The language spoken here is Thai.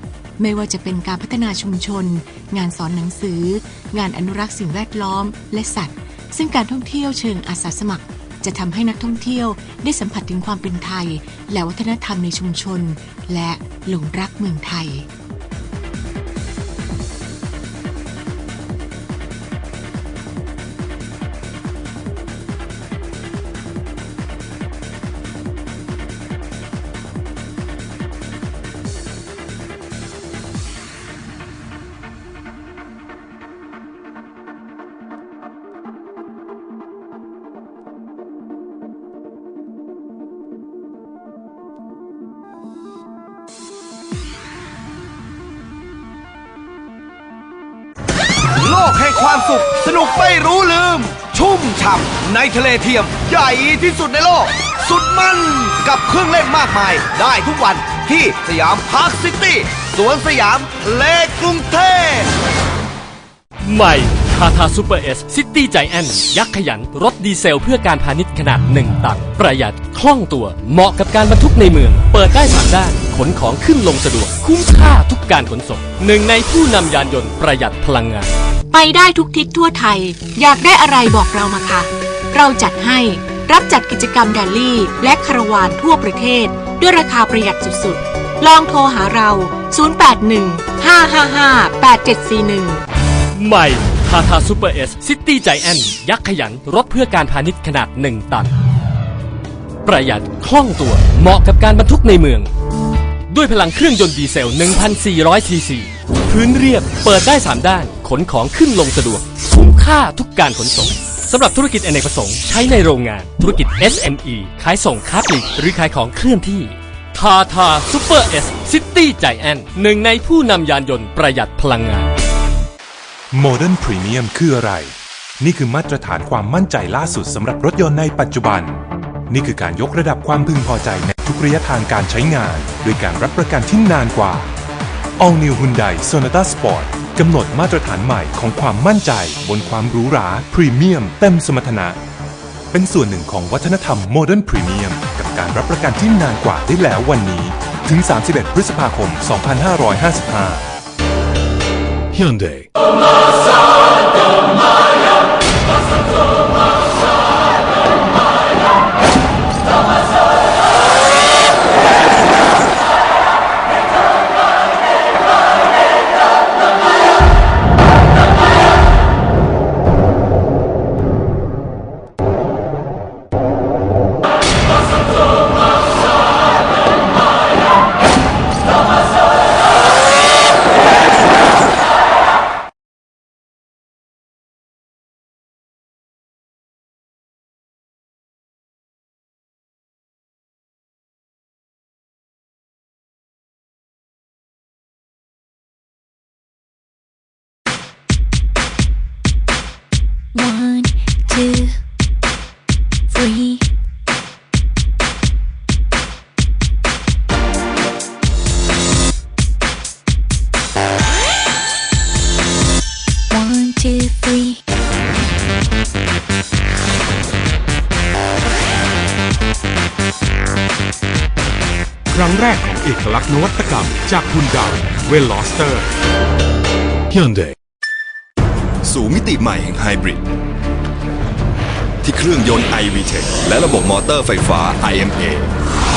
ไม่ว่าจะเป็นการพัฒนาชุมชน งานสอนหนังสือ งานอนุรักษ์สิ่งแวดล้อม และสัตว์ ซึ่งการท่องเที่ยวเชิงอาสาสมัคร จะทำให้นักท่องเที่ยวได้สัมผัสถึงความเป็นไทย และวัฒนธรรมในชุมชน และหลงรักเมืองไทย ความสุข สนุกไม่รู้ลืม ชุ่มฉ่ำในทะเลเทียม ใหญ่ที่สุดในโลก สุดมันกับเครื่องเล่นมากมาย ได้ทุกวันที่สยามพาร์คซิตี้สวนสยามทะเลกรุงเทพใหม่ทาทาซูเปอร์เอสซิตี้ใจแอนยักษ์ขยัน รถดีเซลเพื่อการพาณิชย์ขนาด 1 ตัน ประหยัดคล่องตัว เหมาะกับการบรรทุกในเมือง เปิดได้สามด้านขนของขึ้นลงสะดวก คุ้มค่าทุกการขนส่งหนึ่งในผู้นำยานยนต์ประหยัดพลังงาน ไปได้ทุกทิศทั่วไทย อยากได้อะไรบอกเรามาค่ะ เราจัดให้รับจัดกิจกรรมแดลลี่ และคารวานทั่วประเทศ ด้วยราคาประหยัดสุดๆ ลองโทรหาเรา 081 555 8741 ใหม่ทาทาซูเปอร์เอสซิตี้ใจแอนยักษ์ขยัน รถเพื่อการพาณิชย์ขนาด 1 ตัน ประหยัดคล่องตัว เหมาะกับการบรรทุกในเมือง ด้วยพลังเครื่องยนต์ดีเซล 1,400ซีซีพื้นเรียบเปิดได้ 3 ด้าน ขนของขึ้นลงสะดวก คุ้มค่าทุกการขนส่งสำหรับธุรกิจอเนกประสงค์ใช้ในโรงงานธุรกิจ SME ขายส่งค้าปลีกหรือขายของเคลื่อนที่ทาทาซูเปอร์เอสซิตี้ใจแอนหนึ่งในผู้นำยานยนต์ประหยัดพลังงาน Modern Premium คืออะไร นี่คือมาตรฐานความมั่นใจล่าสุดสำหรับรถยนต์ในปัจจุบัน นี่คือการยกระดับความพึงพอใจในทุกระยะทางการใช้งาน ด้วยการรับประกันที่นานกว่า All New Hyundai Sonata Sport กำหนดมาตรฐานใหม่ของความมั่นใจบนความหรูหราพรีเมียมเต็มสมรรถนะ เป็นส่วนหนึ่งของวัฒนธรรมโมเดิร์นพรีเมียมกับการรับประกันที่นานกว่าได้แล้ววันนี้ ถึง 31 พฤษภาคม 2555 Hyundai two, three. One, two, three. ครั้งแรกของเอกลักษณ์นวัตกรรม จากฮุนดาเวลลอสเตอร์ Hyundai สู่มิติใหม่แห่งไฮบริด ที่เครื่องยนต์ iVTEC และระบบมอเตอร์ไฟฟ้า IMA